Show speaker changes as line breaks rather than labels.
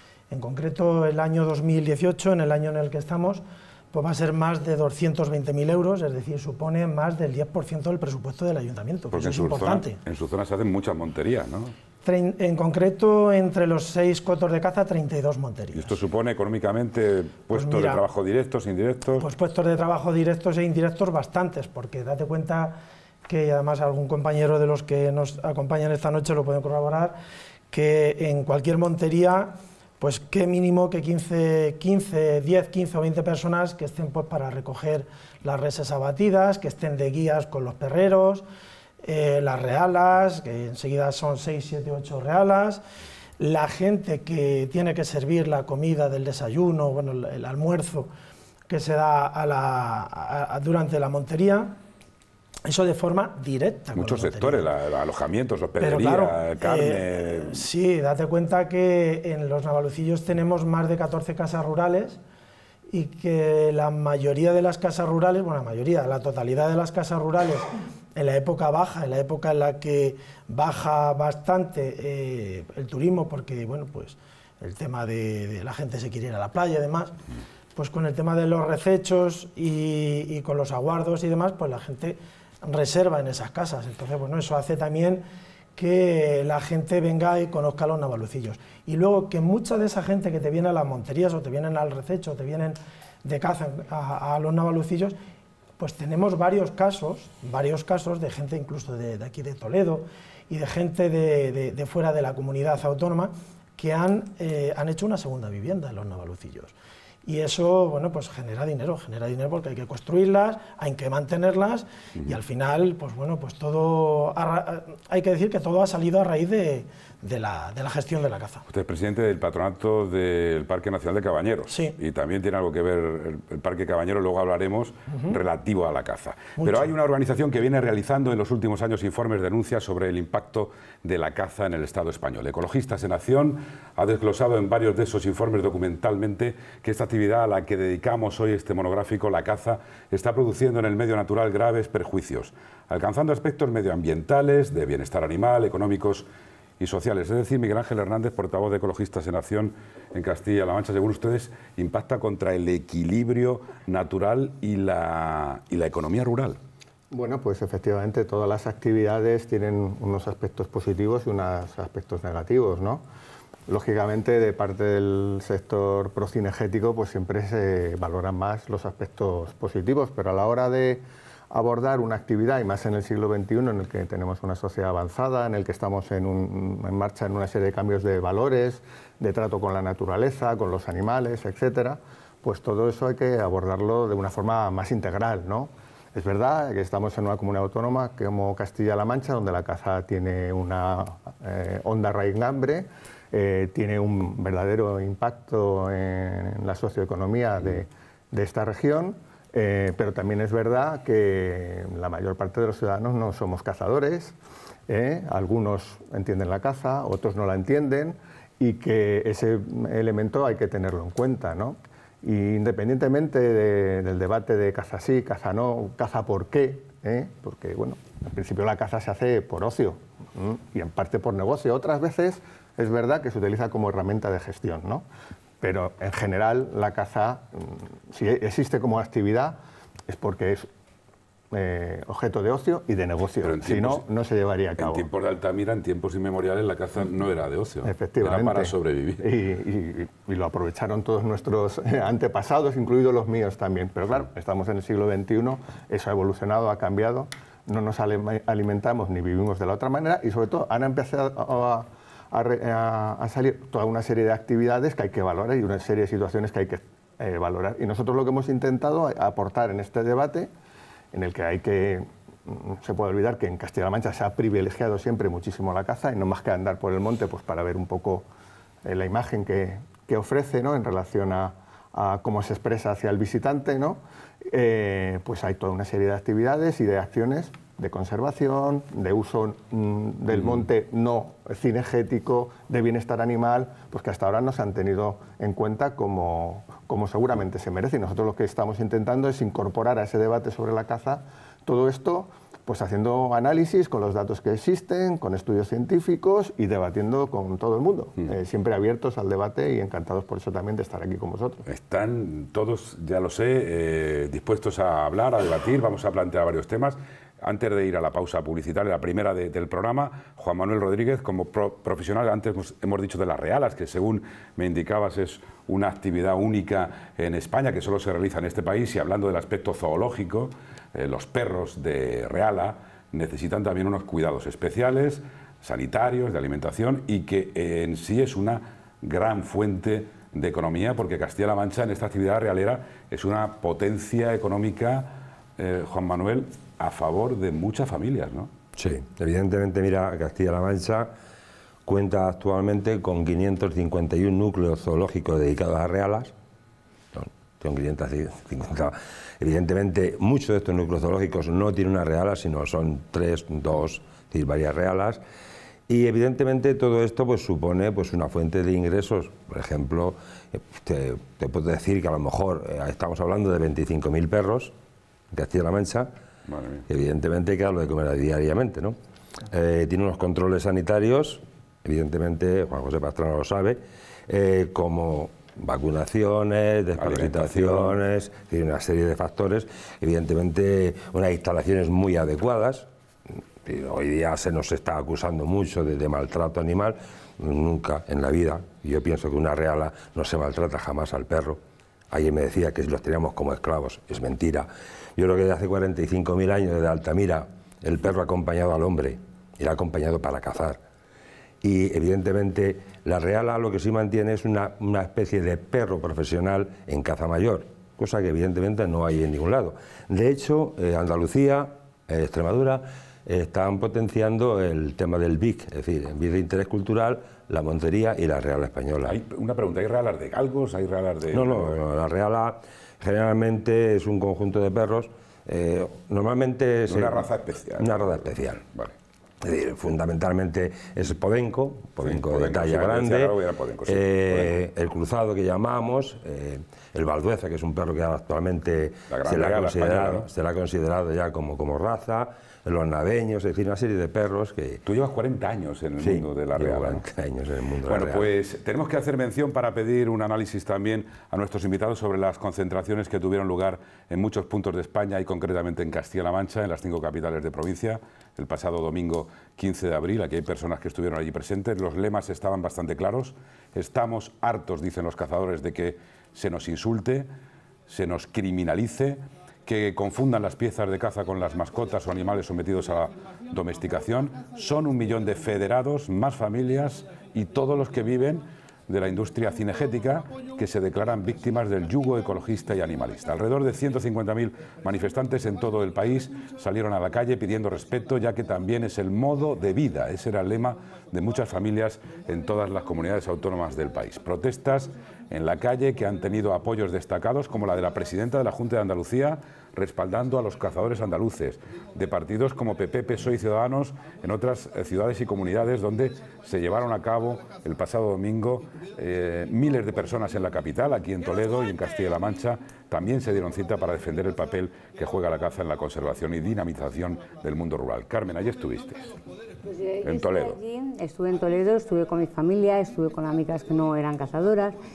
En concreto, el año 2018, en el año en el que estamos, pues va a ser más de 220.000 euros, es decir, supone más del 10% del presupuesto del ayuntamiento.
Porque
es
importante. en su zona se hacen muchas monterías, ¿no?
En concreto, entre los seis cotos de caza, 32 monterías.
¿Y esto supone económicamente pues puestos de trabajo directos, indirectos?
Pues puestos de trabajo directos e indirectos bastantes, porque date cuenta que además algún compañero de los que nos acompañan esta noche lo pueden corroborar, que en cualquier montería, pues qué mínimo que 15, 15, 10, 15 o 20 personas que estén pues, para recoger las reses abatidas, que estén de guías con los perreros, eh, las realas, que enseguida son 6, 7, 8 realas, la gente que tiene que servir la comida del desayuno, bueno, el, almuerzo que se da durante la montería, eso de forma directa.
Muchos sectores, alojamientos, hospedería, carne. Eh,
sí, date cuenta que en los Navalucillos tenemos más de 14 casas rurales y que la mayoría de las casas rurales, bueno, la mayoría, la totalidad de las casas rurales en la época baja, en la época en la que baja bastante eh, el turismo, porque, bueno, pues el tema de, la gente se quiere ir a la playa y demás, pues con el tema de los recechos y, y con los aguardos y demás, pues la gente reserva en esas casas. Entonces, bueno, eso hace también que la gente venga y conozca los navalucillos. Y luego que mucha de esa gente que te viene a las monterías o te vienen al rececho, o te vienen de caza a, los navalucillos, pues tenemos varios casos, varios casos de gente incluso de, aquí de Toledo y de gente de, fuera de la comunidad autónoma que han, eh, han hecho una segunda vivienda en los navalucillos y eso, bueno, pues genera dinero, genera dinero porque hay que construirlas, hay que mantenerlas y al final, pues bueno, pues todo, hay que decir que todo ha salido a raíz de, de la, de la, gestión de la caza.
Usted es presidente del patronato del Parque Nacional de Cabañeros.
Sí.
Y también tiene algo que ver el, Parque Cabañeros, luego hablaremos, relativo a la caza. Pero hay una organización que viene realizando en los últimos años informes, denuncias sobre el impacto de la caza en el Estado español. Ecologistas en Acción ha desglosado en varios de esos informes documentalmente que esta actividad a la que dedicamos hoy este monográfico, la caza, está produciendo en el medio natural graves perjuicios, alcanzando aspectos medioambientales, de bienestar animal, económicos y sociales. Es decir, Miguel Ángel Hernández, portavoz de Ecologistas en Acción en Castilla-La Mancha, según ustedes, impacta contra el equilibrio natural y la, y la economía rural.
Bueno, pues efectivamente todas las actividades tienen unos aspectos positivos y unos aspectos negativos, ¿no? Lógicamente, de parte del sector procinegético, pues siempre se valoran más los aspectos positivos, pero a la hora de abordar una actividad, y más en el siglo XXI, en el que tenemos una sociedad avanzada, en el que estamos en, marcha en una serie de cambios de valores, de trato con la naturaleza, con los animales, etcétera, pues todo eso hay que abordarlo de una forma más integral, ¿no? Es verdad que estamos en una comunidad autónoma como Castilla-La Mancha, donde la caza tiene una eh, honda raigambre, eh, tiene un verdadero impacto en la socioeconomía de, de esta región eh, pero también es verdad que la mayor parte de los ciudadanos no somos cazadores, ¿eh? algunos entienden la caza, otros no la entienden y que ese elemento hay que tenerlo en cuenta. ¿no? Y independientemente del debate de caza sí, caza no, caza por qué, ¿eh? porque bueno, en principio la caza se hace por ocio y en parte por negocio, otras veces es verdad que se utiliza como herramienta de gestión. ¿no? Pero en general la caza, mm, si existe como actividad, es porque es eh, objeto de ocio y de negocio. si no, no se llevaría a cabo.
En tiempos de Altamira, en tiempos inmemoriales, la caza no era de ocio.
Efectivamente.
Era para sobrevivir.
Y, lo aprovecharon todos nuestros antepasados, incluidos los míos también. Pero claro, estamos en el siglo XXI, eso ha evolucionado, ha cambiado, no nos alimentamos ni vivimos de la otra manera y sobre todo han empezado a a, salir toda una serie de actividades que hay que valorar y una serie de situaciones que hay que eh, valorar. Y nosotros lo que hemos intentado aportar en este debate, en el que hay que, no mm, se puede olvidar que en Castilla-La Mancha se ha privilegiado siempre muchísimo la caza y no más que andar por el monte pues para ver un poco eh, la imagen que, que ofrece ¿no? en relación a, a, cómo se expresa hacia el visitante, ¿no? Eh, pues hay toda una serie de actividades y de acciones de conservación, de uso mm, del monte no cinegético, de bienestar animal, pues que hasta ahora no se han tenido en cuenta como, como seguramente se merece. Y nosotros lo que estamos intentando es incorporar a ese debate sobre la caza todo esto pues haciendo análisis con los datos que existen, con estudios científicos y debatiendo con todo el mundo. Eh, siempre abiertos al debate y encantados por eso también de estar aquí con vosotros.
Están todos, ya lo sé, eh, dispuestos a hablar, a debatir, vamos a plantear varios temas. Antes de ir a la pausa publicitaria, la primera del programa, Juan Manuel Rodríguez, como profesional, antes hemos dicho de las realas, que según me indicabas es una actividad única en España, que solo se realiza en este país, y hablando del aspecto zoológico, eh, los perros de reala necesitan también unos cuidados especiales, sanitarios, de alimentación, y que en sí es una gran fuente de economía, porque Castilla-La Mancha en esta actividad realera es una potencia económica, eh, Juan Manuel, a favor de muchas familias, ¿no?
Sí, evidentemente, mira, Castilla-La Mancha cuenta actualmente con 551 núcleos zoológicos dedicados a realas. Son 550. Evidentemente, muchos de estos núcleos zoológicos no tienen una reala, sino son tres, dos, es decir, varias realas. Y evidentemente todo esto pues, supone pues, una fuente de ingresos. Por ejemplo, te, puedo decir que a lo mejor eh, estamos hablando de 25.000 perros en Castilla-La Mancha, evidentemente que hablo de comer diariamente, ¿no? Eh, tiene unos controles sanitarios, evidentemente, Juan José Pastrana lo sabe, eh, como vacunaciones, desparasitaciones, tiene una serie de factores, evidentemente unas instalaciones muy adecuadas. Hoy día se nos está acusando mucho de, maltrato animal, nunca en la vida, yo pienso que una reala no se maltrata jamás al perro. Alguien me decía que los teníamos como esclavos, es mentira. Yo creo que desde hace 45.000 años desde Altamira el perro ha acompañado al hombre y ha acompañado para cazar. Y evidentemente la reala lo que sí mantiene es una, especie de perro profesional en caza mayor, cosa que evidentemente no hay en ningún lado. De hecho, eh, Andalucía, eh, Extremadura, están potenciando el tema del BIC, es decir, en vez de interés cultural, la montería y la reala española.
Hay una pregunta, ¿hay realas de galgos? ¿Hay realas de...?
No, no, la reala Generalmente es un conjunto de perros. Eh, normalmente es.
Una raza especial.
Una raza especial. Vale. Es decir, fundamentalmente es podenco, podenco, de talla grande, eh, el cruzado que llamamos, eh, el baldueza, que es un perro que actualmente se le, ha considerado, se ha considerado ya como, como raza, los naveños, es decir, una serie de perros que...
Tú llevas 40 años en el mundo de la real.
40 años en el mundo
de la Bueno, pues tenemos que hacer mención para pedir un análisis también a nuestros invitados sobre las concentraciones que tuvieron lugar en muchos puntos de España y concretamente en Castilla-La Mancha, en las cinco capitales de provincia, el pasado domingo 15 de abril. Aquí hay personas que estuvieron allí presentes. Los lemas estaban bastante claros. Estamos hartos, dicen los cazadores, de que se nos insulte, se nos criminalice que confundan las piezas de caza con las mascotas o animales sometidos a domesticación. Son un millón de federados, más familias y todos los que viven de la industria cinegética que se declaran víctimas del yugo ecologista y animalista. Alrededor de 150.000 manifestantes en todo el país salieron a la calle pidiendo respeto, ya que también es el modo de vida. Ese era el lema de muchas familias en todas las comunidades autónomas del país. Protestas en la calle que han tenido apoyos destacados, como la de la presidenta de la Junta de Andalucía, respaldando a los cazadores andaluces, de partidos como PP, PSOE y Ciudadanos en otras eh, ciudades y comunidades donde se llevaron a cabo el pasado domingo eh, miles de personas en la capital, aquí en Toledo y en Castilla-La Mancha, también se dieron cita para defender el papel que juega la caza en la conservación y dinamización del mundo rural. Carmen, allí estuviste.
Pues, eh, en Toledo. estuve en Toledo, estuve con mi familia, estuve con amigas que no eran cazadoras